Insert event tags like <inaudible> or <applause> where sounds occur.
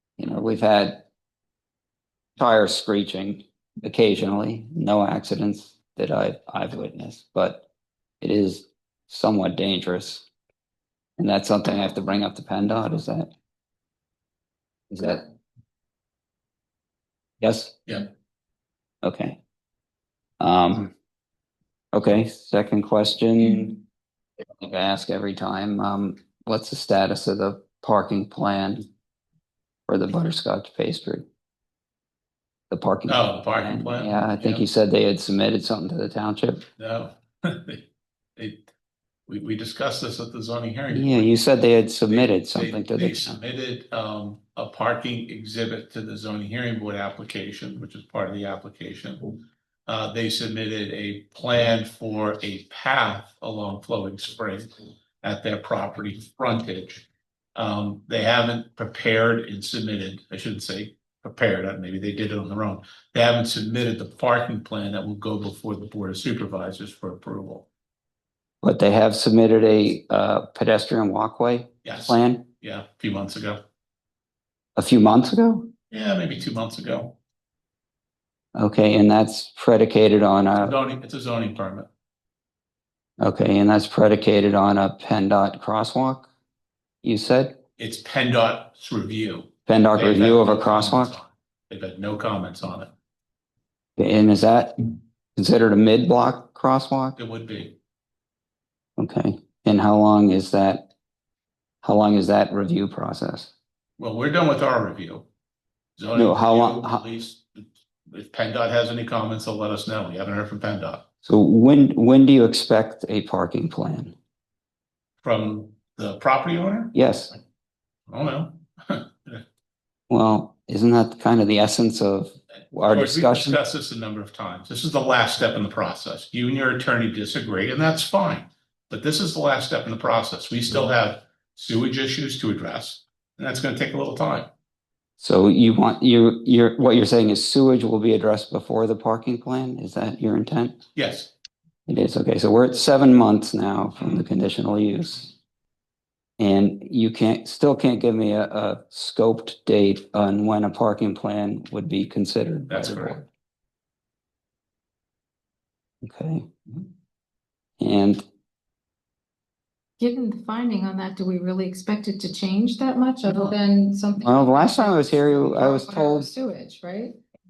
you know, we've had tires screeching occasionally, no accidents that I, I've witnessed, but it is somewhat dangerous. And that's something I have to bring up to PennDOT, is that? Is that? Yes? Yeah. Okay. Um, okay, second question. I think I ask every time, um, what's the status of the parking plan for the butterscotch pastry? The parking. Oh, the parking plan? Yeah, I think you said they had submitted something to the township. No. <laughs> They- They, we, we discussed this at the zoning hearing. Yeah, you said they had They- submitted they- something to They the, submitted, um, a parking exhibit to the zoning hearing board application, which is part of the application. Uh, they submitted a plan for a path along Flowing Spring at their property frontage. Um, they haven't prepared and submitted, I shouldn't say prepared, uh, maybe they did it on their own. They haven't submitted the parking plan that will go before the board of supervisors for approval. but they have submitted a, uh, pedestrian walkway Yes, plan yeah, a few months ago. a few months ago? Yeah, maybe two months ago. Okay, and that's predicated on a, Zoning, it's a zoning permit. okay, and that's predicated on a PennDOT crosswalk? You said It's PennDOT's review. PennDOT They've had review of a no comments crosswalk? on it. They've had no comments on it. And is that considered a mid-block crosswalk? It would be, Okay, and how long is that? How long is that review process? well, we're done with our review. Zoning No, how long- review, how- At least, if PennDOT has any comments, they'll let us know. We haven't heard from PennDOT. So when, when do you expect a parking plan? From the property owner? Yes, I don't know. well, isn't that kind of the essence of our George, we've discussion? Discussed this a number of times. This is the last step in the process. You and your attorney disagree, and that's fine. But this is the last step in the process. We still Mm-hmm. have sewage issues to address, and that's gonna take a little time. So you want, you, you're, what you're saying is sewage will be addressed before the parking plan? Is that your intent? Yes, It is, okay, so we're at seven months now from the conditional use. And you can't, still can't give me a, a scoped date on when a parking plan would be considered. by That's the correct. board. Okay. And Given the finding on that, do we really expect it to change that much other than something? Well, the last time I was here, you- I was Water or told- Sewage, right?